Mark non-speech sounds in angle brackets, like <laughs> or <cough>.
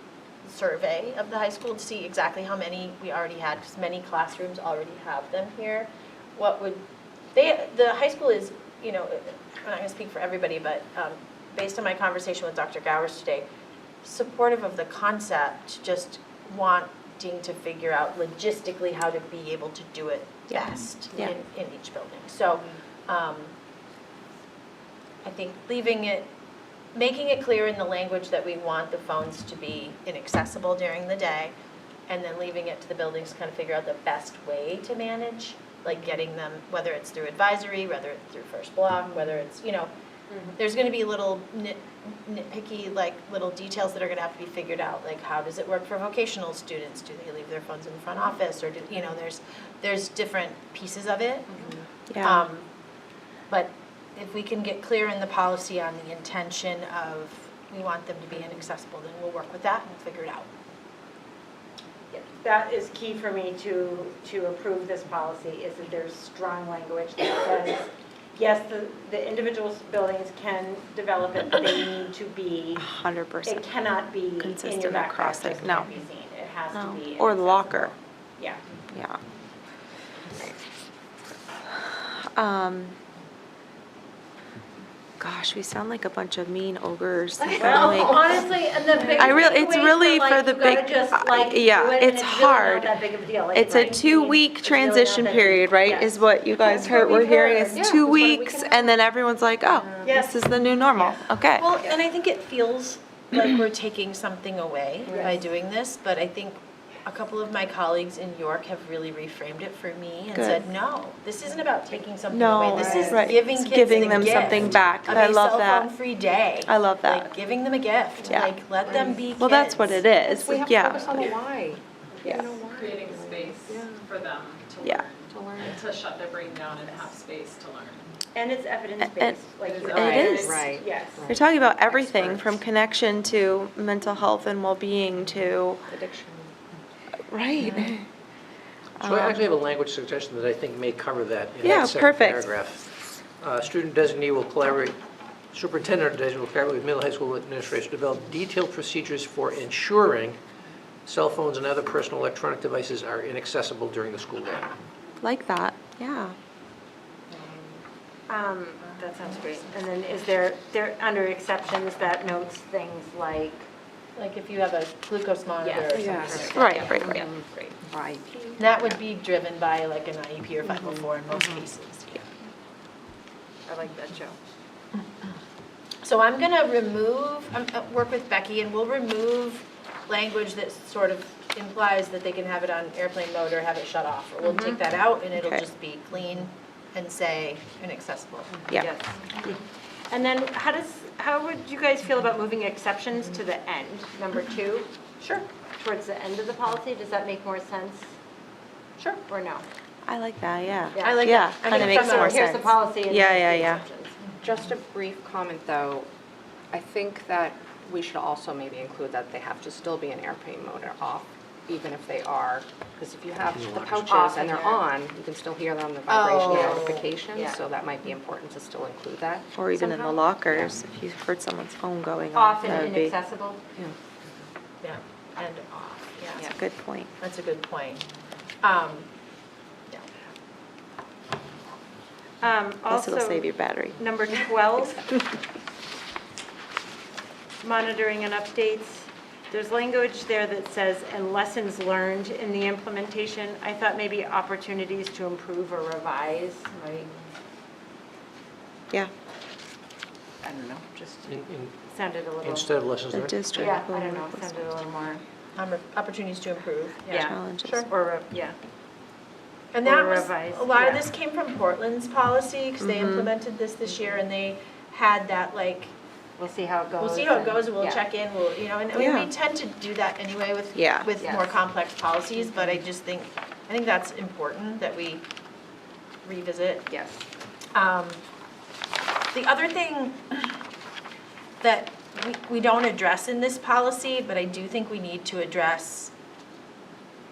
survey of the high school to see exactly how many we already had, because many classrooms already have them here. What would, they, the high school is, you know, I'm not going to speak for everybody, but um, based on my conversation with Dr. Gowers today, supportive of the concept, just wanting to figure out logistically how to be able to do it Yeah. best Yeah. in, in each building. So, um, I think leaving it, making it clear in the language that we want the phones to be inaccessible during the day, and then leaving it to the buildings to kind of figure out the best way to manage, like getting them, whether it's through advisory, whether it's through first block, whether it's, you know, there's gonna be little nit, nitpicky, like, little details that are gonna have to be figured out, like, how does it work for vocational students? Do they leave their phones in the front office, or do, you know, there's, there's different pieces of it. Yeah, Um, But if we can get clear in the policy on the intention of, we want them to be inaccessible, then we'll work with that and figure it out. That is key for me to, to approve this policy, is that there's strong language that says, yes, the, the individual buildings can develop it, but they need to be, hundred it percent. cannot be in your Consistent backpack, across just it, no. can't be seen. It has to No. be. Or the locker. accessible. Yeah. Yeah. Um, gosh, we sound like a bunch of mean ogres. We sound Well, <laughs> like- honestly, and the big I real- it's takeaway is that, really like, for the you gotta big- just, I- like, do yeah, it and it's really not hard. that big of a deal. Like, It's a like, two-week it's really not transition that- period, right, is Yes. what you guys That's heard, what we're we've heard. heard, Yeah, it's two that's what we weeks, can and then everyone's like, oh, Yes. this is the new normal, okay. Well, and I think it feels like <clears throat> we're taking something away by doing this, but I think a couple of my colleagues in York have really reframed it for me and Good. said, no, this isn't about taking something No, away. This is right. giving It's kids the giving them gift something back. of I a love cell that. phone free day. I love that. Like giving them a gift, Yeah. like let them be Well, that's what it kids. is, We have to focus on the yeah, why. Yeah. You know why. creating space Yeah. for them to Yeah. learn, To learn. and to shut their brain down and have space to learn. And it's And- evidence-based, like. It you- It is. Right. Yes. we're talking about everything, from connection to mental health and well-being to, Addiction. right, So I actually have a language suggestion that I think may cover that in Um, Yeah, that second perfect. paragraph. Uh, Student designee will collaborate, superintendent or designee will collaborate with middle high school administrators to develop detailed procedures for ensuring cell phones and other personal electronic devices are inaccessible during the school day. like that, yeah. Um, that sounds great. And then is there, there, under exceptions, that notes things like, Like if you have a glucose monitor or Yeah. something. Right, right, right. Mm-hmm. Right. That would be driven by like an IEP or 504 in most cases. I like that, Joe. So I'm going to remove, um, uh, work with Becky, and we'll remove language that sort of implies that they can have it on airplane mode or have it shut off. We'll take that out, and it'll Okay. just be clean and say inaccessible. Yeah, Yes. And then how does, how would you guys feel about moving exceptions to the end, number two? Sure. Towards the end of the policy, does that make more sense? Sure. Or no? I like that, yeah. Yeah. I like Yeah, that. I kind of think makes that's more our- sense. Here's the policy and Yeah, here's yeah, the yeah. exceptions. Just a brief comment, though. I think that we should also maybe include that they have to still be in airplane mode or off, even if they are, because if you have the pouches and they're on, you can still hear them, the vibration Oh. notification, Yeah. so that might be important to still include that. Or even in the somehow. lockers, if you heard someone's phone going off, Off that and would be, it's inaccessible? Yeah, and off, yeah. a good point. That's a good point. Um, yeah. Um, Plus it'll also- save your battery. Number 12, monitoring and updates. There's language there that says, and lessons learned in the implementation. I thought maybe opportunities to improve or revise, might Yeah, I don't know, just. In- in- sounded a little. Instead of lessons the learned. district. Yeah, will I don't know, work with sounded a little more, Um, Opportunities to improve, yeah. Challenges. Sure. or, re- yeah. And Or that was, revised, a lot of yeah. Mm-hmm. this came from Portland's policy, because they implemented this this year, and they had that, like, We'll see how it goes. we'll see how it and- goes, we'll yeah. check in, we'll, you know, and I mean, Yeah. we tend to do that anyway with, Yeah. with more Yes. complex policies, but I just think, I think that's important that we revisit. Yes. Um, The other thing that we, we don't address in this policy, but I do think we need to address